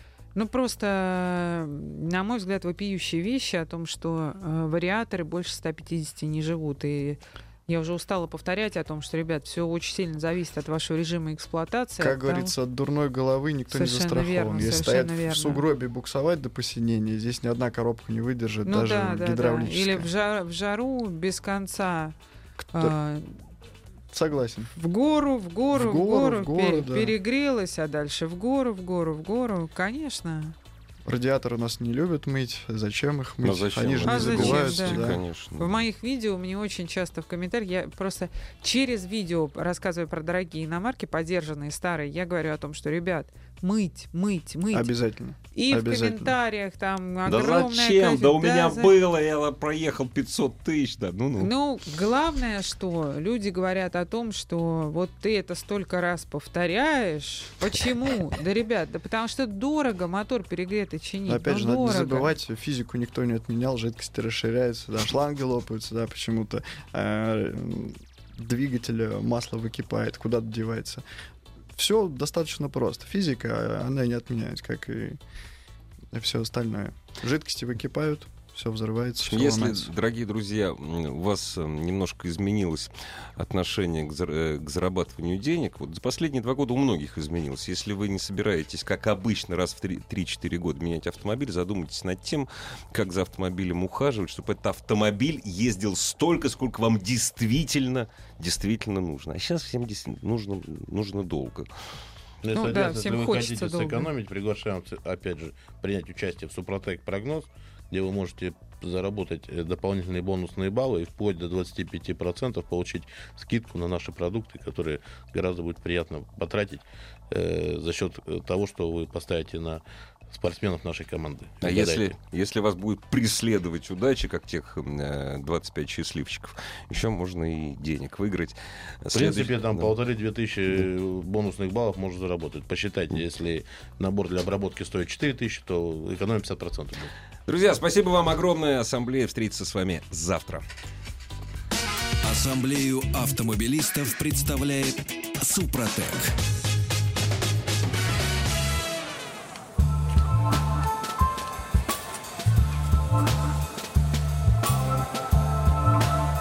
ну просто, на мой взгляд, вопиющие вещи о том, что э, вариаторы больше 150 не живут. И я уже устала повторять о том, что, ребят, все очень сильно зависит от вашего режима эксплуатации. Как от того- говорится, от дурной головы никто не Совершенно застрахован. верно, Если стоять верно. в сугробе буксовать до посинения, здесь ни одна коробка не выдержит, ну даже да, да, да. Или в, жар- в жару без конца. Кто- а, Согласен. В гору, в гору, в В гору, гору, в гору, пе- да. перегрелась, а дальше в гору, в гору, в гору. Конечно. Радиаторы нас не любят мыть. Зачем их мыть? Ну, зачем? Они же А не зачем, забиваются. да. да. Конечно. В моих видео мне очень часто в комментариях, я просто через видео рассказываю про дорогие иномарки, подержанные, старые, я говорю о том, что, ребят, мыть, мыть, мыть. Обязательно. И в обязательно. комментариях там Да огромное зачем? Да у количество- меня за- было, я проехал 500 тысяч. Да, ну-ну. Ну, главное, что люди говорят о том, что вот ты это столько раз повторяешь. Почему? Да, ребят, да потому что дорого мотор перегретый чинить. Но опять же, надо не забывать, физику никто не отменял, жидкости расширяются, да, шланги лопаются, да, почему-то э, м, двигатель, э, масло выкипает, куда-то девается. Все достаточно просто. Физика, она не отменяется, как и все остальное. Жидкости выкипают, все взрывается, все Если, ломается. дорогие друзья, у вас э, немножко изменилось отношение к, зар- э, к зарабатыванию денег, вот за последние два года у многих изменилось. Если вы не собираетесь, как обычно, раз в три- 3-4 года менять автомобиль, задумайтесь над тем, как за автомобилем ухаживать, чтобы этот автомобиль ездил столько, сколько вам действительно, действительно нужно. А сейчас всем действительно нужно, нужно долго. Ну, Ну да, всем если вы хотите долго. сэкономить, приглашаем, опять же, принять участие в Супротек прогноз, где вы можете заработать э, дополнительные бонусные баллы и вплоть до 25% получить скидку на наши продукты, которые гораздо будет приятно потратить э, за счет э, того, что вы поставите на спортсменов нашей команды. А если, если вас будет преследовать удача, как тех э, 25 счастливчиков, еще можно и денег выиграть. В принципе, там да. полторы-две тысячи бонусных баллов можно заработать. Посчитайте, если набор для обработки стоит 4 тысячи, то экономим 50% будет. Друзья, спасибо вам огромное. Ассамблея встретится с вами завтра. Ассамблею автомобилистов представляет Супротек.